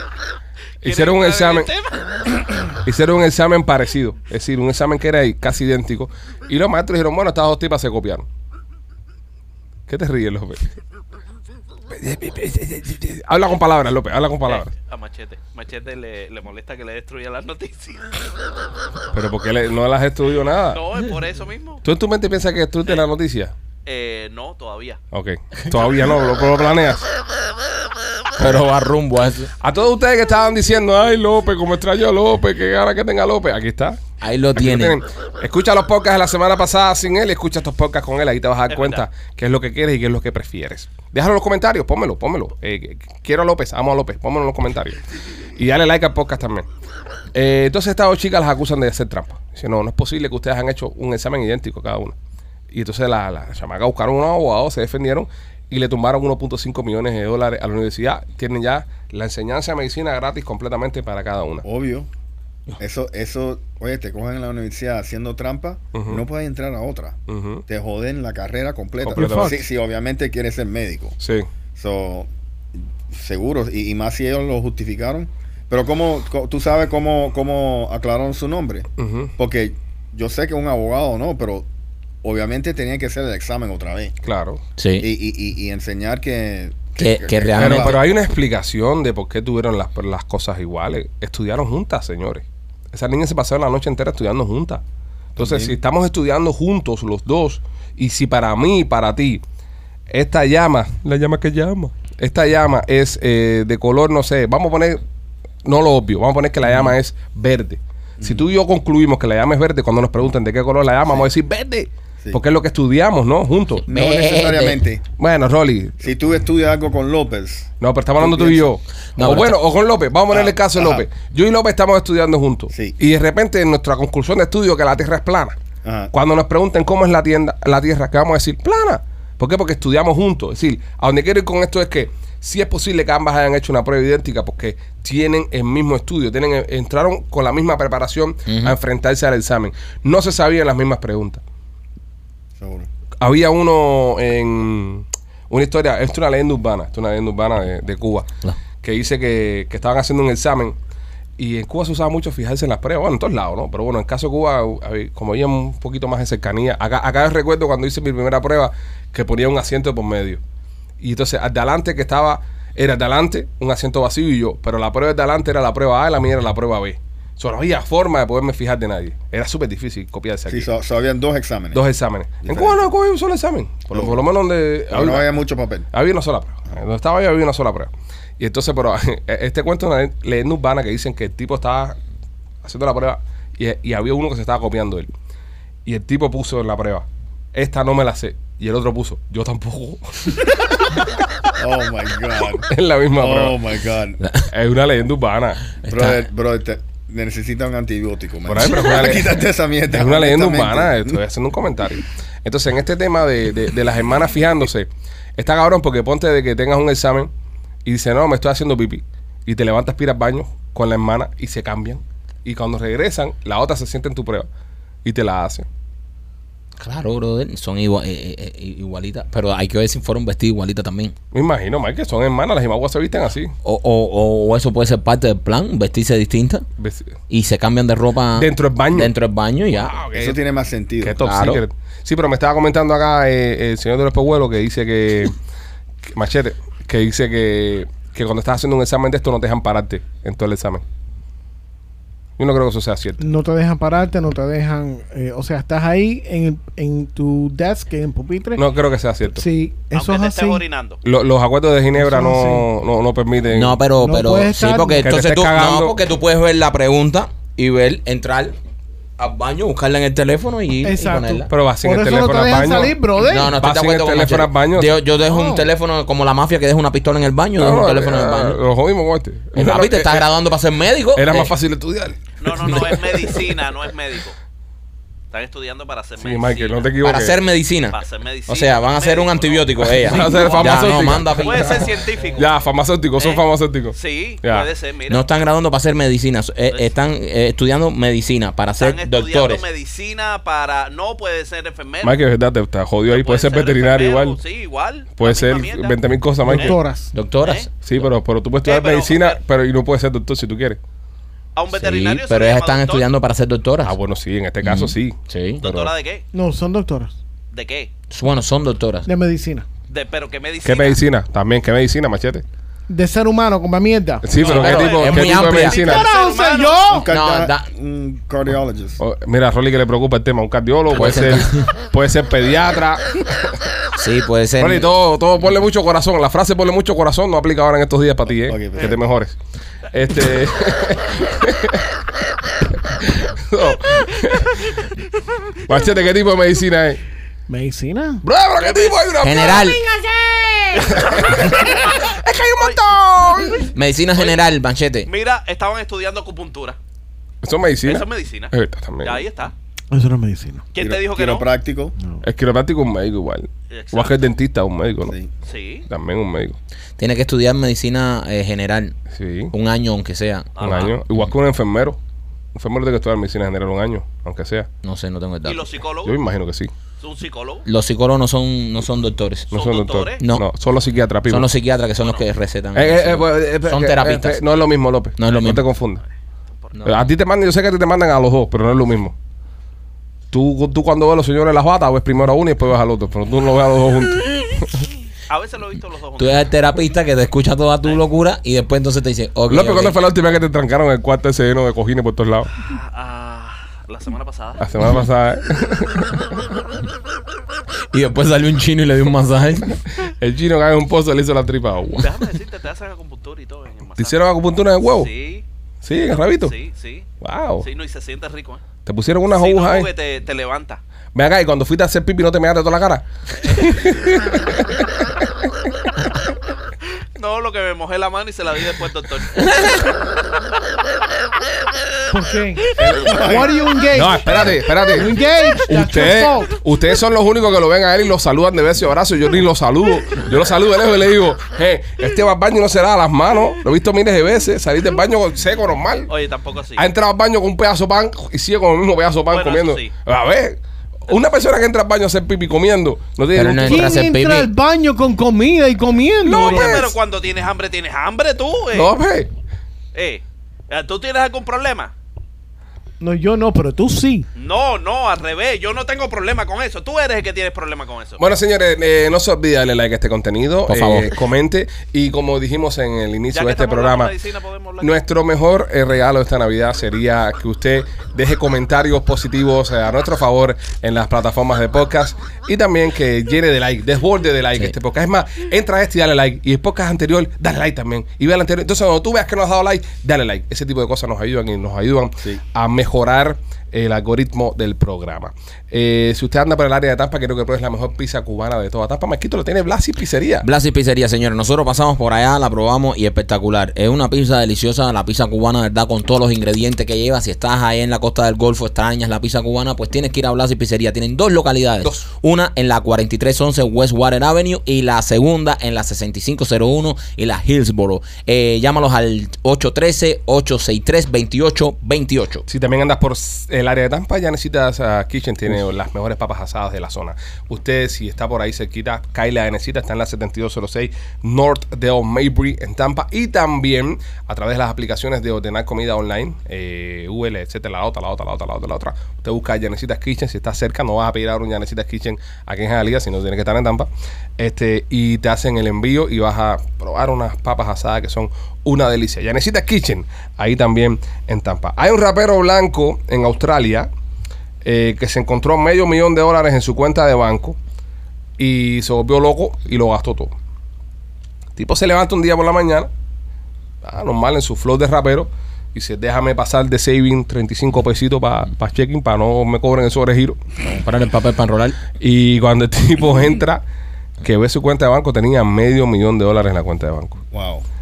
hicieron ¿Quieren un entrar en examen. el tema? Hicieron un examen parecido. Es decir, un examen que era casi idéntico. Y los maestros dijeron, bueno, estas dos tipas se copiaron. ¿Qué te ríes, López? habla con palabras, López, habla con palabras. Eh, a Machete. Machete le, le molesta que le destruya las noticias. Pero porque no las estudió nada. No, es por eso mismo. ¿Tú en tu mente piensas que destruiste la noticia? Eh, no, todavía. Ok. Todavía no, lo, lo planeas. Pero va rumbo a eso. A todos ustedes que estaban diciendo, ay, López, como extraño a López, que gana que tenga López. Aquí está. Ahí lo Aquí lo tienen. tienen. Escucha los podcasts de la semana pasada sin él y escucha estos podcasts con él. Ahí te vas a dar Es cuenta qué es lo que quieres y qué es lo que prefieres. Déjalo en los comentarios, pónmelo, pónmelo. Eh, quiero a López, amo a López, pónmelo en los comentarios. Y dale like al podcast también. Eh, entonces estas dos chicas las acusan de hacer trampa. Dicen, no, no es posible que ustedes han hecho un examen idéntico cada uno. Y entonces la, la chamaca buscaron unos abogados, se defendieron y le tumbaron 1.5 millones de dólares a la universidad. Tienen ya la enseñanza de medicina gratis completamente para cada una. Obvio. Eso, eso, oye, te cogen en la universidad haciendo trampa, Ujú. no puedes entrar a otra. Ujú. Te joden la carrera completa. Completamente. Sí, sí, obviamente quieres ser médico. Sí. So, seguro, y, y más si ellos lo justificaron. Pero cómo, co- tú sabes cómo, cómo aclararon su nombre. Ujú. Porque yo sé que un abogado no, pero obviamente tenía que hacer el examen otra vez. Claro. Y, Sí. y- y- y enseñar que... Que- que realmente- Pero, pero hay una explicación de por qué tuvieron las, las cosas iguales. Estudiaron juntas, señores. Esas niñas se pasaron la noche entera estudiando juntas. Entonces, También. si estamos estudiando juntos los dos, y si para mí y para ti, esta llama, la llama que llama, esta llama es eh, de color, no sé, vamos a poner, no lo obvio, vamos a poner que la llama es verde. Si tú y yo concluimos que la llama es verde, cuando nos pregunten de qué color la llama, vamos a decir verde. Sí. Porque es lo que estudiamos, ¿no? Juntos. No necesariamente. Bueno, Rolly, Si tú estudias algo con López, no, pero estamos hablando tú y yo. No, o pero bueno, o con López. Vamos a ponerle el Ah, caso de ajá. López. Yo y López estamos estudiando juntos. Sí. Y de repente en nuestra conclusión de estudio que la Tierra es plana. Ajá. Cuando nos pregunten cómo es la, tienda, la Tierra, ¿qué vamos a decir? Plana. ¿Por qué? Porque estudiamos juntos. Es decir, a donde quiero ir con esto es que sí es posible que ambas hayan hecho una prueba idéntica porque tienen el mismo estudio, tienen entraron con la misma preparación a enfrentarse al examen. No se sabían las mismas preguntas seguro. había uno en una historia, esto es una leyenda urbana, esto es una leyenda urbana de, de Cuba, No. que dice que, que estaban haciendo un examen y en Cuba se usaba mucho fijarse en las pruebas, bueno, en todos lados, ¿no? Pero bueno, en caso de Cuba, u- hab- como había un poquito más de cercanía, acá, acá yo recuerdo cuando hice mi primera prueba que ponía un asiento por medio. Y entonces, al de adelante que estaba, era el de adelante, un asiento vacío y yo, pero la prueba de adelante era la prueba A y la mía era la prueba B. Solo había forma de poderme fijar de nadie. Era súper difícil copiarse aquí. Sí, so- so habían dos exámenes. Dos exámenes. En Diferente. Cuba no cogí un solo examen. Por, lo- por lo menos donde Pero había, no había mucho papel. había una sola prueba. Donde estaba yo había una sola prueba. Y entonces, pero este cuento es una leyenda urbana que dicen que el tipo estaba haciendo la prueba y, y había uno que se estaba copiando él. Y el tipo puso en la prueba, esta no me la sé. Y el otro puso, yo tampoco. Oh my God. en la misma Oh prueba. my God. Es una leyenda urbana. Brother, brother, te- necesita un antibiótico, man. Por ahí, pero es una le- Quítate esa mierda. Es una leyenda honestamente. humana, estoy haciendo un comentario. Entonces, en este tema de, de- de las hermanas fijándose, está cabrón porque ponte de que tengas un examen y dice, no, me estoy haciendo pipí. Y te levantas para ir al baño con la hermana y se cambian. Y cuando regresan, la otra se siente en tu prueba y te la hace. Claro, brother. Son igua- eh, eh, eh, igualitas. Pero hay que ver si fueron vestidos igualitas también. Me imagino, Mike, que son hermanas, las imaguas se visten así. O, o- o- o eso puede ser parte del plan, vestirse distinta Ves- y se cambian de ropa Dentro del baño. dentro del baño y ya. Ah, ok. Eso tiene más sentido. Qué top Claro. secret. Sí, pero me estaba comentando acá eh, el señor de los Pueblos que dice que, que- Machete, que dice que, que cuando estás haciendo un examen de esto no te dejan pararte en todo el examen. Yo no creo que eso sea cierto. No te dejan pararte, no te dejan. eh, o sea, estás ahí en, el- en tu desk, en el Pues, pupitre. No creo que sea cierto. Sí, eso aunque es te así. estés orinando. Lo- los acuerdos de Ginebra Eso no no, no, no permiten. No, pero, No pero puedes sí, estar- porque Que te entonces estés tú, cagando. no, porque tú puedes ver la pregunta y ver, entrar al baño, buscarla en el teléfono y, y Exacto. ponerla. Pero vas sin Por el eso no te teléfono al dejan baño. salir, brother. no, no, estoy Vas de sin acuerdo el con teléfono Machete. al baño. Yo, yo dejo No. un teléfono como la mafia que deja una pistola en el baño, yo dejo No, un teléfono en el eh, baño. Lo jodimos con este. Eh, Era- papi, te estás eh, graduando para ser médico. Era más Eh, fácil estudiar. No, no, no, es medicina, no es médico. Están estudiando para hacer Sí, medicina. Michael, no te equivoques. Para hacer medicina. Para hacer medicina. O sea, van a hacer un médico, antibiótico ella. Van a hacer ya, farmacéutica. no, manda ¿no? pinta. Puede ser científico. Ya, farmacéuticos, son Eh, farmacéuticos. Sí, Ya. puede ser, mira. No están graduando para ser medicina, eh, están eh, estudiando medicina para están ser estudiando doctores. medicina para. No puede ser enfermero. Mike, es verdad, te, te jodió ahí. Puede ser veterinario enfermero, igual. Sí, igual. Puede la ser misma mierda. 20.000 cosas, Mike. Doctoras. Doctoras. ¿Eh? Sí, pero, pero tú puedes estudiar Eh, pero- medicina, pero y no puedes ser doctor si tú quieres. A un veterinario Sí, se pero le ellas llama están doctor. estudiando para ser doctoras. Ah, bueno, sí, en este caso sí. Sí. ¿Doctora de qué? No, son doctoras. ¿De qué? Bueno, son doctoras. De medicina. De, ¿Pero qué medicina? ¿Qué medicina? También, ¿qué medicina, machete? De ser humano, con la mierda. Sí, No, pero ¿qué pero tipo, es qué muy tipo de amplia. medicina? ¡Carajo, Ser soy humano. yo! Un, cardia- No, da- un cardiologist. O- Oh, mira, a Rolly que le preocupa el tema, un cardiólogo, puede Puede ser, ser puede ser pediatra. Sí, puede ser. Rolly, todo, todo, ponle mucho corazón. La frase ponle mucho corazón no aplica ahora en estos días para ti, ¿eh? Ok, que te perfecto. mejores. Este. No. Machete, ¿qué tipo de medicina es? ¿Medicina? Bro, pero ¿qué tipo hay una General. Es que hay un montón. Medicina general, manchete. Mira, estaban estudiando acupuntura. Eso es medicina. Eso es medicina. Eh, está también. Ya, ahí está. Eso no es medicina. ¿Quién te dijo que no? práctico. El quiropráctico es un médico igual. Exacto. Igual que el dentista es un médico, ¿no? Sí. Sí. También un médico. Tiene que estudiar medicina eh, general. Sí. Un año, aunque sea. Un Ajá. año. Igual que un enfermero. Un enfermero tiene que estudiar medicina general un año, aunque sea. No sé, no tengo el ¿Y dato. los Los, Yo psicólogos? me imagino que sí. ¿Un psicólogo? psicólogos no son, no son doctores. No ¿Son son doctores. No. doctores? No. son los psiquiatras, pibo. Son los psiquiatras que son los que recetan. Eh, eh, eh, eh, eh, Son eh, terapistas. eh, no es lo mismo, López. No es lo mismo. te confundas. Eh, No. A ti te mandan, yo sé que a ti te mandan a los dos, pero no es lo mismo. Tú, tú cuando ves a los señores en las batas, ves primero a uno y después ves al otro, pero tú no ves a los dos juntos. A veces lo he visto los dos Tú juntos. eres el terapista que te escucha toda tu locura y después entonces te dice, ok. López, ok. ¿cuándo fue la última vez que te trancaron en el cuarto ese lleno de cojines por todos lados? Ah, la semana pasada. La semana pasada, ¿eh? Y después salió un chino y le dio un masaje. El chino cae en un pozo le hizo la tripa. agua. Déjame decirte, te hacen acupuntura y todo en el masaje. ¿Te hicieron acupuntura en el huevo? Sí. Sí, en el rabito? sí, sí. Wow. Sí, no, y se siente rico, ¿eh? ¿Te pusieron unas Sí, no, agujas porque ahí? te, te levanta. Ven acá, y cuando fuiste a hacer pipi no te measte toda la cara. No, lo que me mojé la mano y se la di después, doctor. ¿Por qué? What are you engaged? No, espérate, espérate. Engaged. That's your Ustedes, fault. ustedes son los únicos que lo ven a él y lo saludan de beso y abrazo. Yo ni lo saludo. Yo lo saludo de lejos y le digo, hey, este va al baño y no se lava las manos. Lo he visto miles de veces. Salir del baño con- seco, normal. Oye, tampoco así. Ha entrado al baño con un pedazo de pan y sigue con el mismo pedazo de pan Bueno, comiendo. eso sí. A ver, una persona que entra al baño a hacer pipi comiendo no tiene Pero ningún no chiste. ¿Quién Entras en entra pipi. al baño con comida y comiendo? No, Oye, pues. pero cuando tienes hambre, tienes hambre tú, eh. López. Eh, ¿Tú tienes algún problema? No, yo no, pero tú sí. No, no, al revés. Yo no tengo problema con eso. Tú eres el que tienes problema con eso. Bueno, señores, eh, no se olviden darle like a este contenido. Por eh, favor. comente. Y como dijimos en el inicio Ya de que este estamos hablando programa, de medicina, podemos hablar. nuestro mejor eh, regalo de esta Navidad sería que usted deje comentarios positivos eh, a nuestro favor en las plataformas de podcast y también que llene de like, desborde de like Sí. este podcast. Es más, entra a este y dale like. Y el podcast anterior, dale like también. Y ve al anterior. Entonces, cuando tú veas que no has dado like, dale like. Ese tipo de cosas nos ayudan y nos ayudan Sí. a mejorar el algoritmo del programa. Eh, si usted anda por el área de Tampa, creo que pruebes la mejor pizza cubana de toda Tampa. Maquito lo tiene Blasi Pizzería. Blas y Pizzería, señores. Nosotros pasamos por allá, la probamos y espectacular. Es una pizza deliciosa, la pizza cubana, ¿verdad? Con todos los ingredientes que lleva. Si estás ahí en la costa del Golfo, extrañas la pizza cubana, pues tienes que ir a Blas y Pizzería. Tienen dos localidades. Dos. Una en la 4311 Westwater Avenue y la segunda en la 6501 y la Hillsboro. Eh, llámalos al 813-863-2828. Si también andas por el área de Tampa, ya necesitas a Kitchen, tiene las mejores papas asadas de la zona. Usted, si está por ahí cerquita, Kaila Necesita está en la 7206 North Dale Maybury en Tampa. Y también a través de las aplicaciones de ordenar comida online, eh, UL, etcétera, la otra, la otra, la otra, la otra, la otra. Usted busca Yanecitas Kitchen, si está cerca, no vas a pedir ahora un Yanecitas Kitchen aquí en Jalía, sino tienes que estar en Tampa. Este, y te hacen el envío y vas a probar unas papas asadas que son una delicia. Yanecita Kitchen, ahí también en Tampa. Hay un rapero blanco en Australia eh, que se encontró medio millón de dólares en su cuenta de banco y se volvió loco y lo gastó todo. El tipo se levanta un día por la mañana, ah, normal en su flow de rapero, y dice, déjame pasar de saving 35 pesitos para checking, para no me cobren el sobregiro. Parar el papel para enrolar. Y cuando el tipo entra, que ve su cuenta de banco, tenía medio millón de dólares en la cuenta de banco. Wow.